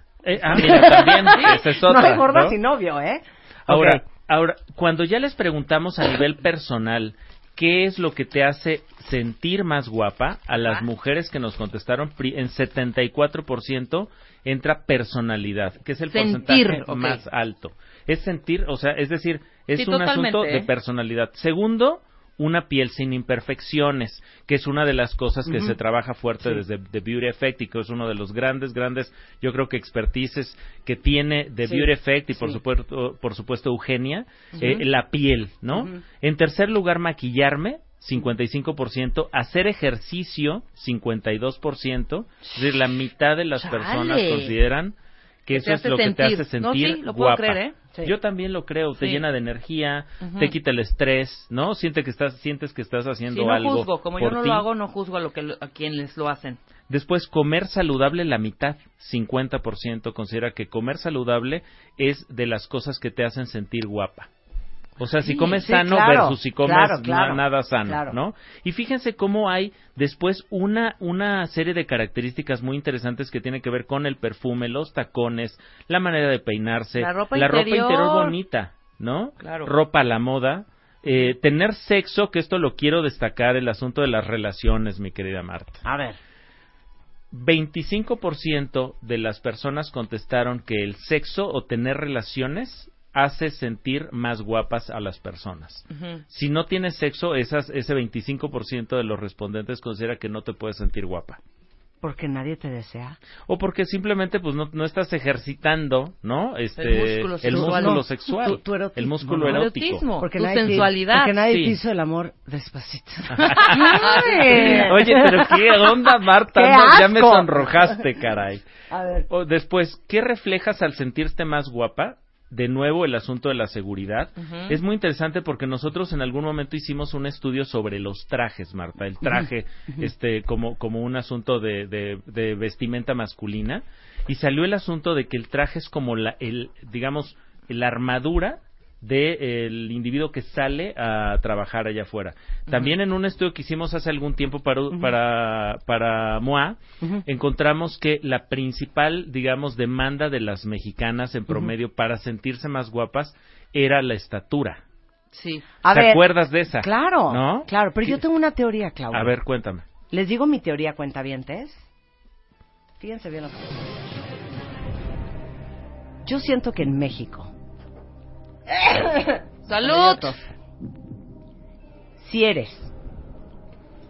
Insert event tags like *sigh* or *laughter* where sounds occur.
Eh, ah, mira, *laughs* también, esa es otra, no hay gorda ¿no? sin novio, ¿eh? Ahora, Ok. ahora, cuando ya les preguntamos a nivel personal qué es lo que te hace sentir más guapa, a Ah. las mujeres que nos contestaron, pri- en 74% entra personalidad, que es el Sentir, porcentaje ok. más alto. Es sentir, o sea, es decir, es Sí, un asunto totalmente, de ¿eh? personalidad. Segundo, una piel sin imperfecciones, que es una de las cosas que se trabaja fuerte desde The Beauty Effect y que es uno de los grandes, grandes, yo creo que expertices que tiene The Beauty Effect y por, supuesto, por supuesto Eugenia, eh, la piel, ¿no? En tercer lugar, maquillarme. 55%, hacer ejercicio, 52%, es decir, la mitad de las Chale. personas consideran que Que eso te es hace lo que te sentir. hace No, sentir sí, lo puedo guapa. creer, ¿eh? Sí. Yo también lo creo, te Sí. llena de energía, Ujú. te quita el estrés, ¿no? Siente que estás, sientes que estás haciendo Sí, no algo juzgo, como yo por no ti. lo hago, no juzgo a, lo que, a quienes lo hacen. Después, comer saludable la mitad, 50% considera que comer saludable es de las cosas que te hacen sentir guapa. O sea, si Sí, comes sí, sano claro, versus si comes claro, claro, na- nada sano, claro. ¿no? Y fíjense cómo hay después una, una serie de características muy interesantes que tienen que ver con el perfume, los tacones, la manera de peinarse, La ropa ropa interior. interior bonita, ¿no? Claro. Ropa a la moda. eh, tener sexo, que esto lo quiero destacar, el asunto de las relaciones, mi querida Marta. A ver. 25% de las personas contestaron que el sexo o tener relaciones hace sentir más guapas a las personas. Si no tienes sexo, esas, ese 25% de los respondentes considera que no te puedes sentir guapa. Porque nadie te desea. O porque simplemente pues no, no estás ejercitando, ¿no? Este, El músculo el sexual. músculo No, sexual. tu- tu erotismo, el músculo ¿no? erótico. Erotismo, Porque tu nadie te- sensualidad. Porque nadie sí. te hizo el amor despacito. *laughs* Oye, pero qué onda, Marta. ¡Qué No, ya me asco! sonrojaste, caray. A ver. O después, ¿qué reflejas al sentirte más guapa? De nuevo, el asunto de la seguridad. Ujú. Es muy interesante porque nosotros en algún momento hicimos un estudio sobre los trajes, Marta. El traje, este, como, como un asunto de, de- de vestimenta masculina. Y salió el asunto de que el traje es como la, el, digamos, la armadura del individuo que sale a trabajar allá afuera. También en un estudio que hicimos hace algún tiempo para, para, para MOA, encontramos que la principal, digamos, demanda de las mexicanas en promedio para sentirse más guapas era la estatura. Sí. A ¿Te ver, acuerdas de esa? Claro, ¿No? claro, pero ¿Qué? yo tengo una teoría, Claudia. A ver, cuéntame. Les digo mi teoría, cuentavientes. Fíjense bien lo que... Yo siento que en México, ¡Salud! si eres